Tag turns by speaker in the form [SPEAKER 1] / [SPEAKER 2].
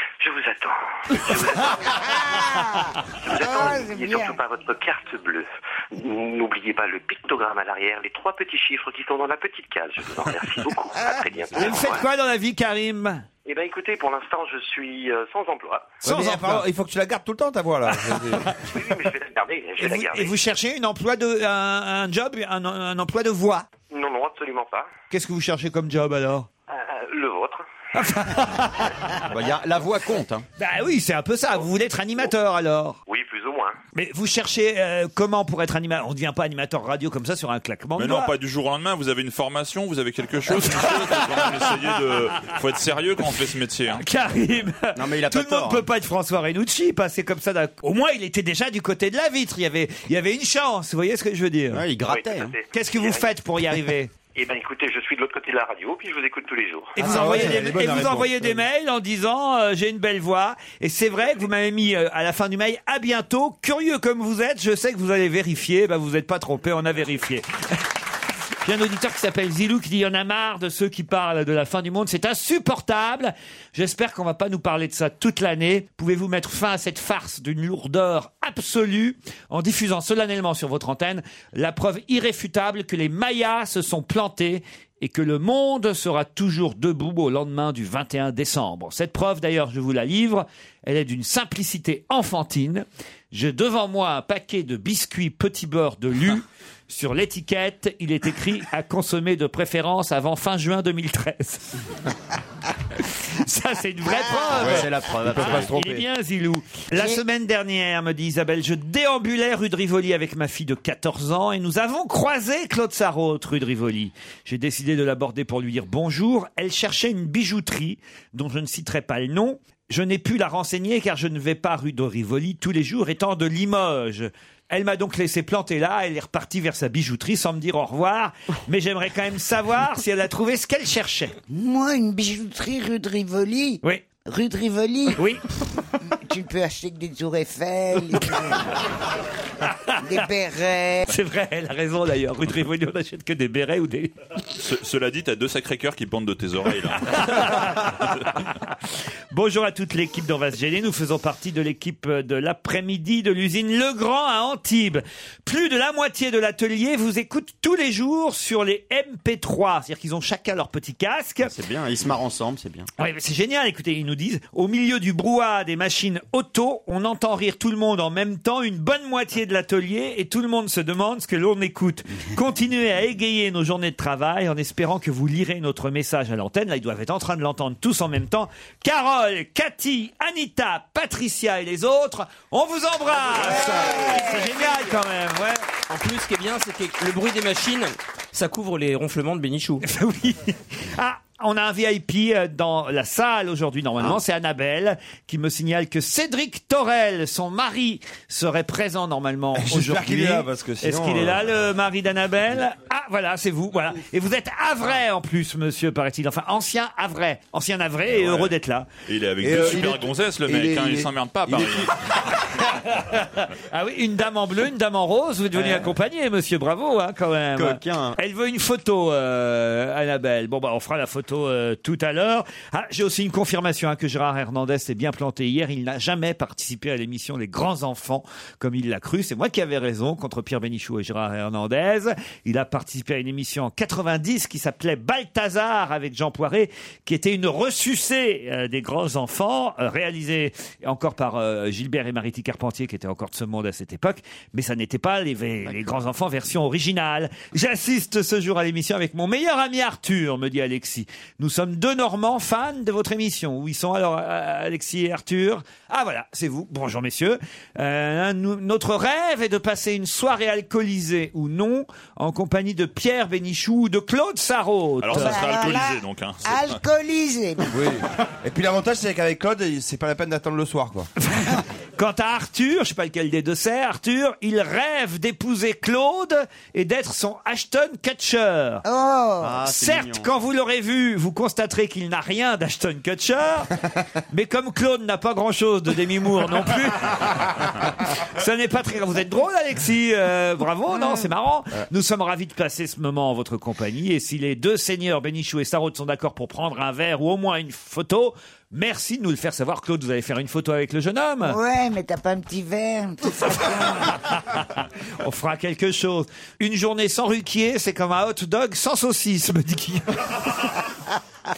[SPEAKER 1] Je vous attends. Je vous attends. Je vous attends.
[SPEAKER 2] Ah, c'est
[SPEAKER 1] N'oubliez
[SPEAKER 2] bien.
[SPEAKER 1] surtout pas votre carte bleue. N'oubliez pas le pictogramme à l'arrière, les trois petits chiffres qui sont dans la petite case. Je vous en remercie beaucoup. À très bientôt.
[SPEAKER 3] Vous faites
[SPEAKER 1] hein.
[SPEAKER 3] quoi dans la vie, Karim
[SPEAKER 1] Eh bien, écoutez, pour l'instant, je suis euh, sans emploi.
[SPEAKER 3] Sans
[SPEAKER 4] Ouais, mais
[SPEAKER 3] emploi.
[SPEAKER 4] apparemment, Il faut que tu la gardes tout le temps ta voix là.
[SPEAKER 1] Oui, oui, mais je vais la garder. Je
[SPEAKER 3] Et
[SPEAKER 1] vais la
[SPEAKER 3] vous,
[SPEAKER 1] garder.
[SPEAKER 3] et vous cherchez un emploi de, un, un job, un, un emploi de voix.
[SPEAKER 1] Non, non, absolument pas.
[SPEAKER 3] Qu'est-ce que vous cherchez comme job alors
[SPEAKER 1] Euh, le vôtre.
[SPEAKER 5] Bah, il y a- la voix compte. Hein.
[SPEAKER 3] Bah oui, c'est un peu ça. Vous voulez être animateur alors
[SPEAKER 1] Oui, plus ou moins.
[SPEAKER 3] Mais vous cherchez euh, comment pour être animateur On ne devient pas animateur radio comme ça sur un claquement de
[SPEAKER 6] Mais
[SPEAKER 3] doigts.
[SPEAKER 6] non, pas du jour au lendemain. Vous avez une formation, vous avez quelque chose. monsieur, faut quand même essayer de. Faut être sérieux quand on fait ce métier. hein.
[SPEAKER 3] Karim
[SPEAKER 5] Non, mais il a
[SPEAKER 3] Tout
[SPEAKER 5] pas
[SPEAKER 3] le monde
[SPEAKER 5] tort,
[SPEAKER 3] peut
[SPEAKER 5] hein.
[SPEAKER 3] pas être François Renucci, passer comme ça. d'un- Au moins, il était déjà du côté de la vitre. Il hein. y avait, il y avait une chance. Vous voyez ce que je veux dire
[SPEAKER 5] Ouais, il
[SPEAKER 1] Oui,
[SPEAKER 5] grattait. hein.
[SPEAKER 1] tout à fait.
[SPEAKER 3] Qu'est-ce que vous faites pour y arriver
[SPEAKER 1] Eh ben écoutez, je suis de l'autre côté de la radio, puis je vous écoute tous les jours.
[SPEAKER 3] Et vous, Ah
[SPEAKER 5] Ah,
[SPEAKER 3] envoyez, des, et vous envoyez des mails en disant euh, j'ai une belle voix. Et c'est vrai que vous m'avez mis euh, à la fin du mail à bientôt. Curieux comme vous êtes, je sais que vous allez vérifier. Bah, vous n'êtes pas trompé, on a vérifié. J'ai un auditeur qui s'appelle Zilou qui dit y en a marre de ceux qui parlent de la fin du monde, c'est insupportable. J'espère qu'on va pas nous parler de ça toute l'année. Pouvez-vous mettre fin à cette farce d'une lourdeur absolue en diffusant solennellement sur votre antenne la preuve irréfutable que les Mayas se sont plantés et que le monde sera toujours debout au lendemain du 21 décembre. Cette preuve, d'ailleurs, je vous la livre, elle est d'une simplicité enfantine. J'ai devant moi un paquet de biscuits petit beurre de lu. Sur l'étiquette, il est écrit à consommer de préférence avant fin juin 2013. Ça, c'est une vraie preuve.
[SPEAKER 5] Ah, ouais, c'est la preuve,
[SPEAKER 3] Il peut
[SPEAKER 5] absolument.
[SPEAKER 3] pas se tromper. Il est bien, Zilou. La semaine dernière, me dit Isabelle, je déambulais rue de Rivoli avec ma fille de 14 ans et nous avons croisé Claude Sarraute rue de Rivoli. J'ai décidé de l'aborder pour lui dire bonjour. Elle cherchait une bijouterie dont je ne citerai pas le nom. Je n'ai pu la renseigner car je ne vais pas rue de Rivoli tous les jours étant de Limoges. Elle m'a donc laissé planter là, elle est repartie vers sa bijouterie sans me dire au revoir, mais j'aimerais quand même savoir si elle a trouvé ce qu'elle cherchait.
[SPEAKER 2] Moi, une bijouterie rue de Rivoli.
[SPEAKER 3] Oui.
[SPEAKER 2] Rue de Rivoli
[SPEAKER 3] Oui.
[SPEAKER 2] Tu peux acheter que des tours Eiffel, des, des berets.
[SPEAKER 3] C'est vrai, elle a raison d'ailleurs. Rue de Rivoli, on n'achète que des bérets ou des...
[SPEAKER 6] Ce- cela dit, t'as deux sacrés cœurs qui pendent de tes oreilles. Là.
[SPEAKER 3] Bonjour à toute l'équipe d'On va se gêner. Nous faisons partie de l'équipe euh, de l'après-midi de l'usine Legrand à Antibes. Plus de la moitié de l'atelier vous écoute tous les jours sur les MP3. C'est-à-dire qu'ils ont chacun leur petit casque.
[SPEAKER 5] Ah, C'est bien, ils se marrent ensemble, c'est bien.
[SPEAKER 3] Ouais, mais c'est génial, écoutez, ils nous disent, au milieu du brouhaha des machines auto, on entend rire tout le monde en même temps, une bonne moitié de l'atelier, et tout le monde se demande ce que l'on écoute. Continuez à égayer nos journées de travail en espérant que vous lirez notre message à l'antenne. Là, ils doivent être en train de l'entendre tous en même temps. Carole, Cathy, Anita, Patricia et les autres, on vous embrasse C'est génial quand même, ouais.
[SPEAKER 7] Ah, En plus, ce qui est bien, c'est que le bruit des machines, ça couvre les ronflements de Bénichou.
[SPEAKER 3] oui. Ah, on a un VIP euh, dans la salle aujourd'hui.
[SPEAKER 6] Ah.
[SPEAKER 3] Normalement, c'est Annabelle qui me signale que Cédric Torel, son mari, serait présent normalement
[SPEAKER 4] J'espère
[SPEAKER 3] aujourd'hui.
[SPEAKER 4] qu'il est là, parce que sinon,
[SPEAKER 3] Est-ce qu'il est là,
[SPEAKER 4] euh,
[SPEAKER 3] le mari d'Annabelle Ah, voilà, c'est vous. Voilà. Et vous êtes Avray en plus, monsieur, paraît-il. Enfin, ancien Avray. Ancien Avray et
[SPEAKER 6] Ouais.
[SPEAKER 3] heureux d'être là.
[SPEAKER 6] Et Il est avec
[SPEAKER 3] Et,
[SPEAKER 6] deux
[SPEAKER 3] euh,
[SPEAKER 6] super
[SPEAKER 3] il est-
[SPEAKER 6] gonzesses, le
[SPEAKER 3] il
[SPEAKER 6] mec.
[SPEAKER 3] est-
[SPEAKER 6] hein,
[SPEAKER 3] il
[SPEAKER 6] il
[SPEAKER 3] est-
[SPEAKER 6] s'emmerde pas, à
[SPEAKER 3] il
[SPEAKER 6] Paris.
[SPEAKER 3] Ah oui, une dame en bleu, une dame en rose. Vous êtes venu accompagner, monsieur. Bravo, hein, quand même.
[SPEAKER 5] Coquin.
[SPEAKER 3] Elle veut une photo, euh, Annabelle. Bon, bah, on fera la photo euh, tout à l'heure. Ah, j'ai aussi une confirmation hein, que Gérard Hernandez s'est bien planté hier. Il n'a jamais participé à l'émission Les Grands Enfants, comme il l'a cru. C'est moi qui avais raison contre Pierre Bénichou et Gérard Hernandez. Il a participé à une émission en 90 qui s'appelait Balthazar avec Jean Poiret, qui était une ressucée euh, des grands enfants, euh, réalisée encore par euh, Gilbert et Mariti Carpentier, qui étaient encore de ce monde à cette époque, mais ça n'était pas les, les grands enfants version originale. J'assiste ce jour à l'émission avec mon meilleur ami Arthur, me dit Alexis. Nous sommes deux Normands fans de votre émission. Où ils sont alors, euh, Alexis et Arthur Ah voilà, c'est vous. Bonjour messieurs. Euh, un- nous- notre rêve est de passer une soirée alcoolisée ou non en compagnie de Pierre Bénichou ou de Claude Sarraute.
[SPEAKER 6] Alors ça sera alcoolisé, donc. Hein.
[SPEAKER 2] Alcoolisé.
[SPEAKER 4] Oui. Et puis l'avantage, c'est qu'avec Claude, c'est pas la peine d'attendre le soir, quoi.
[SPEAKER 3] Quant à Arthur, je sais pas lequel des deux c'est, Arthur, il rêve d'épouser Claude et d'être son Ashton Kutcher.
[SPEAKER 2] Oh. Ah,
[SPEAKER 3] Ah,
[SPEAKER 2] c'est
[SPEAKER 3] Certes,
[SPEAKER 2] mignon.
[SPEAKER 3] quand vous l'aurez vu, vous constaterez qu'il n'a rien d'Ashton Kutcher, mais comme Claude n'a pas grand-chose de Demi Moore non plus, ça n'est pas très grave. Vous êtes drôle, Alexis. euh, bravo, non, c'est marrant. Nous sommes ravis de passer ce moment en votre compagnie. Et si les deux seigneurs, Bénichou et Sarraute, sont d'accord pour prendre un verre ou au moins une photo, merci de nous le faire savoir. Claude, vous allez faire une photo avec le jeune homme.
[SPEAKER 2] Ouais, mais t'as pas un petit verre un petit
[SPEAKER 3] On fera quelque chose. Une journée sans ruquier, c'est comme un hot dog sans saucisse, me dit Guillaume.